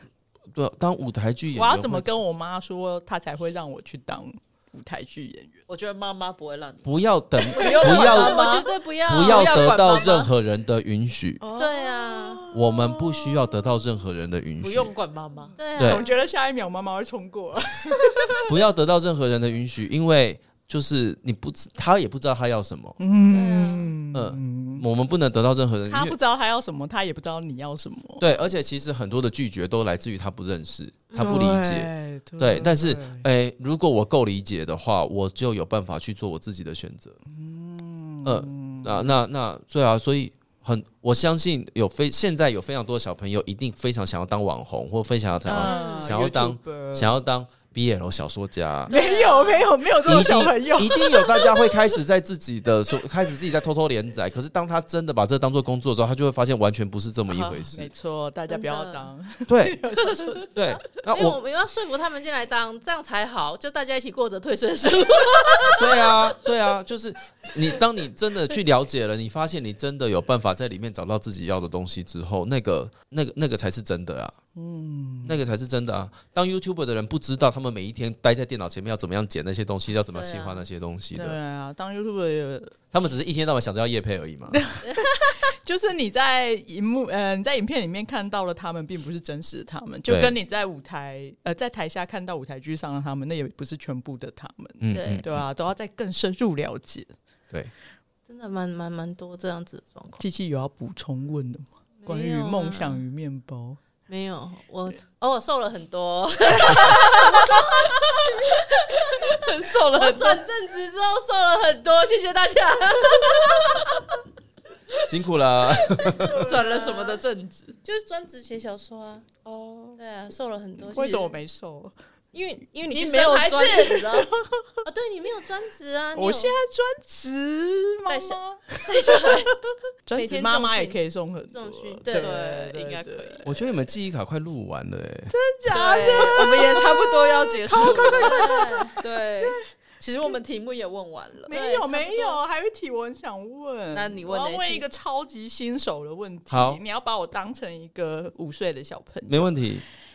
对，当舞台剧演员我要怎么会跟我妈说，她才会让我去当舞台剧演员？我觉得妈妈不会让你，不要等， 不不要我管妈要妈我绝对不要，不要要得管妈哦到妈任何人的允许，对啊，我们不需要得到任何人的允不许，用管妈 妈。对对啊总，觉得下一秒妈妈会冲过，不要得到任何人的允许，因为就是你不知他也不知道他要什么，嗯我们不能得到任何人，他因不为知道他要什么，他也不知道你要什么，对，而且其实很多的拒绝都来自于他不认识，他不理解。解，对，但是，诶、如果我够理解的话，我就有办法去做我自己的选择。嗯，那那那，对啊，所以很，我相信有非现在有非常多的小朋友一定非常想要当网红，或非常想要、嗯想要当 YouTuber 想要当 BL 小说家。没有没有没有这种一小朋友定，一定有大家会开始在自己的说，开始自己在偷偷连载。可是当他真的把这当做工作之后，他就会发现完全不是这么一回啊没事。错，大家不要真的当，对对，那因为我我们要说服他们进来当，这样才好，就大家一起过着退税的生活。对啊，对啊，就是你当你真的去了解了，你发现你真的有办法在里面找到自己要的东西之后，那个、那个、那个才是真的啊。嗯，那个才是真的啊。当 YouTuber 的人不知道他们每一天待在电脑前面要怎么样剪那些东西，要怎么样对啊计划那些东西对的，啊，当 YouTube 也他们只是一天到晚想着要夜配而已嘛。就是你在荧幕，呃，你在影片里面看到了他们，并不是真实的他们，就对跟你在舞台，呃，在台下看到舞台剧上的他们，那也不是全部的他们，嗯，对嗯对啊，都要再更深入了解。对。真的蛮蛮蛮多这样子的状况。机器有要补充问的吗？关于梦想与面包，没有啊，没有我哦，我瘦了很多，瘦了我很多转正职之后瘦了很多，谢谢大家。辛苦了。转了什么的正 职就是专职写小说啊，哦，对啊，瘦了很多。为什么我谢谢没瘦？因为因为你去没有生孩子专职啊？啊，对你没有专职啊，你有我现在专职妈带小妈，带小孩专每职天妈重妈也训可以送很多重训，对对对应该对可以我觉得你们记忆卡快录完了、欸，假的对，我们也差不多要结 束了。对，其实我们题目也问完了。没有差不多没有，还有一题我很想问，那你我问要哪一问题一个超级新手的问题好，你要把我当成一个五岁的小朋友。没问题。